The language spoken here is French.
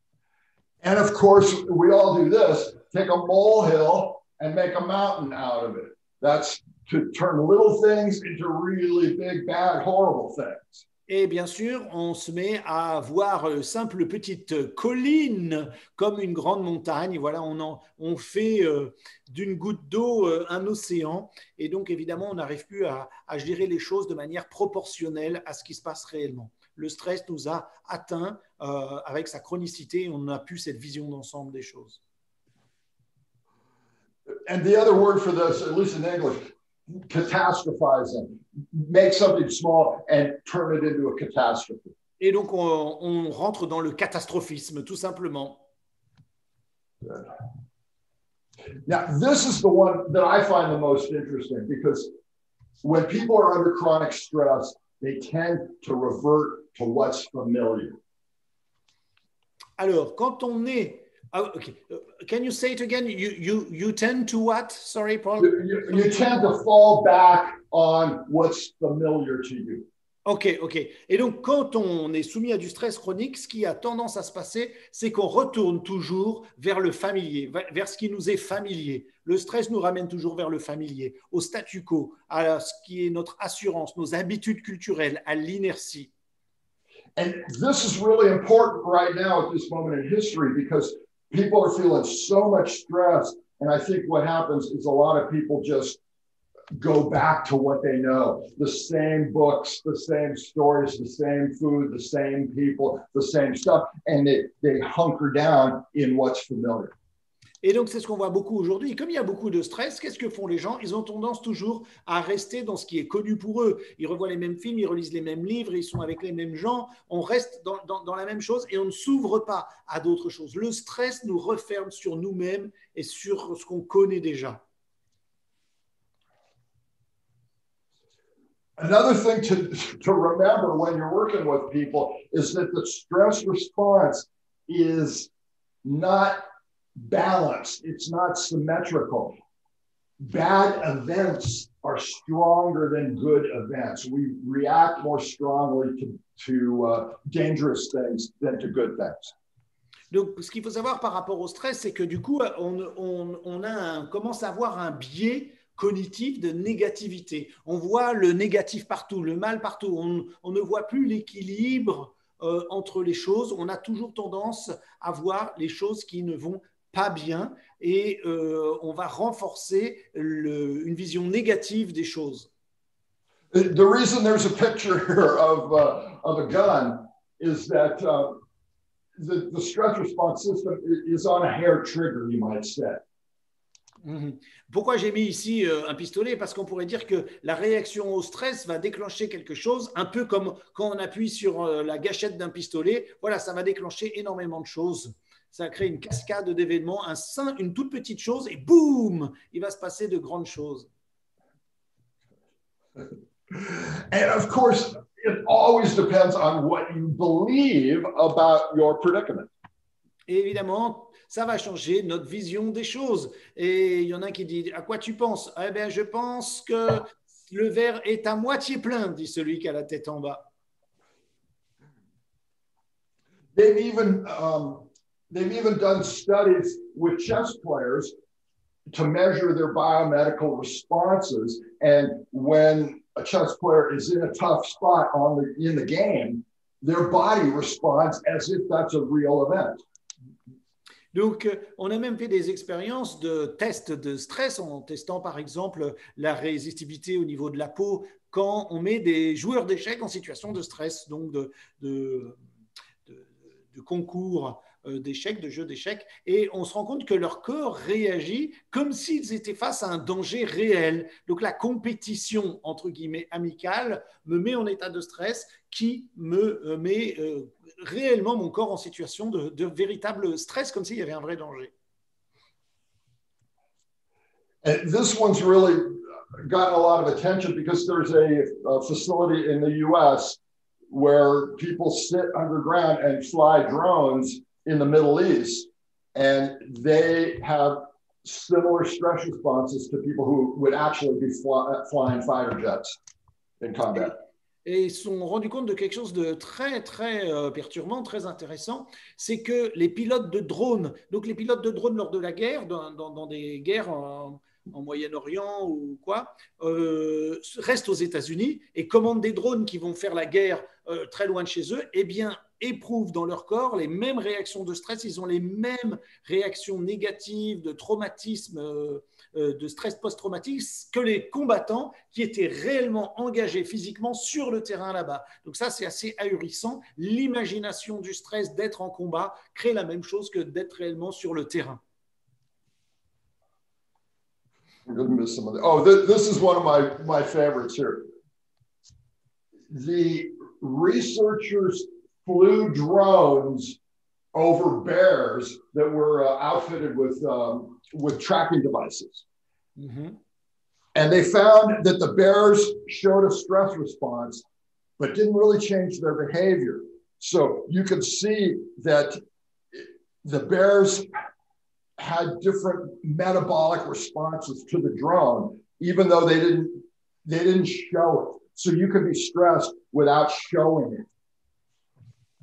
And of course, we all do this take a molehill and make a mountain out of it. That's to turn little things into really big, bad, horrible things. Et bien sûr, on se met à voir euh, simple petite colline comme une grande montagne. Voilà, on, fait euh, d'une goutte d'eau euh, un océan. Et donc, évidemment, on n'arrive plus à, gérer les choses de manière proportionnelle à ce qui se passe réellement. Le stress nous a atteint euh, avec sa chronicité on n'a plus cette vision d'ensemble des choses. And the other word for this, at least in English, catastrophizing, make something small and turn it into a catastrophe. Et donc, on, on rentre dans le catastrophisme, tout simplement. Now, this is the one that I find the most interesting because when people are under chronic stress, they tend to revert to what's familiar. Alors, quand on est Oh, okay. Can you say it again? You you you tend to what? Sorry, Paul. You, you, you tend to fall back on what's familiar to you. Ok, ok. Et donc, quand on est soumis à du stress chronique, ce qui a tendance à se passer, c'est qu'on retourne toujours vers le familier, vers ce qui nous est familier. Le stress nous ramène toujours vers le familier, au statu quo, à ce qui est notre assurance, nos habitudes culturelles, à l'inertie. And this is really important right now at this moment in history because people are feeling so much stress. And I think what happens is a lot of people just go back to what they know the same books, the same stories, the same food, the same people, the same stuff. And they, they hunker down in what's familiar. Et donc, c'est ce qu'on voit beaucoup aujourd'hui. Comme il y a beaucoup de stress, qu'est-ce que font les gens? Ils ont tendance toujours à rester dans ce qui est connu pour eux. Ils revoient les mêmes films, ils relisent les mêmes livres, ils sont avec les mêmes gens. On reste dans, la même chose et on ne s'ouvre pas à d'autres choses. Le stress nous referme sur nous-mêmes et sur ce qu'on connaît déjà. Another thing to, to remember when you're working with people is that the stress response is not balanced, it's not symmetrical. Bad events are stronger than good events. We react more strongly to, uh, dangerous things than to good things. Donc, ce qu'il faut savoir par rapport au stress, c'est que du coup, on, on, commence à avoir un biais cognitif de négativité. On voit le négatif partout, le mal partout. On, ne voit plus l'équilibre euh, entre les choses. On a toujours tendance à voir les choses qui ne vont pas bien et euh, on va renforcer le, une vision négative des choses. The reason there's a picture of, uh, of a gun is that uh, the, the stress response system is on a hair trigger, you might say. Mhm. Pourquoi j'ai mis ici euh, un pistolet? Parce qu'on pourrait dire que la réaction au stress va déclencher quelque chose, un peu comme quand on appuie sur euh, la gâchette d'un pistolet. Voilà, ça va déclencher énormément de choses ça crée une cascade d'événements, un sein, une toute petite chose, et boum, il va se passer de grandes choses. And of course, it always depends on what you believe about your predicament. Et évidemment, ça va changer notre vision des choses. Et il y en a qui dit À quoi tu penses? Eh bien, je pense que le verre est à moitié plein, dit celui qui a la tête en bas. They've even um, They've even done studies with chess players to measure their biomedical responses. And when a chess player is in a tough spot on the in the game, their body responds as if that's a real event. Donc, on a même fait des expériences de tests de stress en testant par exemple la résistivité au niveau de la peau quand on met des joueurs d'échecs en situation de stress, donc de concours d'échecs, de jeux d'échecs, et on se rend compte que leur corps réagit comme s'ils étaient face à un danger réel. Donc la compétition, entre guillemets, amicale, me met en état de stress qui me met réellement mon corps en situation de, de véritable stress, comme s'il y avait un vrai danger. And this one's really gotten a lot of attention because there's a, a facility in the US where people sit underground and fly drones in the Middle East, and they have similar stress responses to people who would actually be fly, flying fighter jets in combat. et ils sont rendus compte de quelque chose de très, très euh, perturbant, très intéressant, c'est que les pilotes de drones, donc les pilotes de drones lors de la guerre, dans, des guerres en, en Moyen-Orient ou quoi, euh, restent aux États-Unis et commandent des drones qui vont faire la guerre euh, très loin de chez eux, eh bien, éprouvent dans leur corps les mêmes réactions de stress, ils ont les mêmes réactions négatives, de traumatisme, euh, de stress post-traumatique que les combattants qui étaient réellement engagés physiquement sur le terrain là-bas. Donc ça, c'est assez ahurissant. L'imagination du stress d'être en combat crée la même chose que d'être réellement sur le terrain. Oh, th- this is one of my favorites here. The researchers flew drones over bears that were uh, outfitted with um, with tracking devices, mm-hmm. and they found that the bears showed a stress response, but didn't really change their behavior. So you can see that the bears had different metabolic responses to the drone, even though they didn't they didn't show it. So you could be stressed without showing it.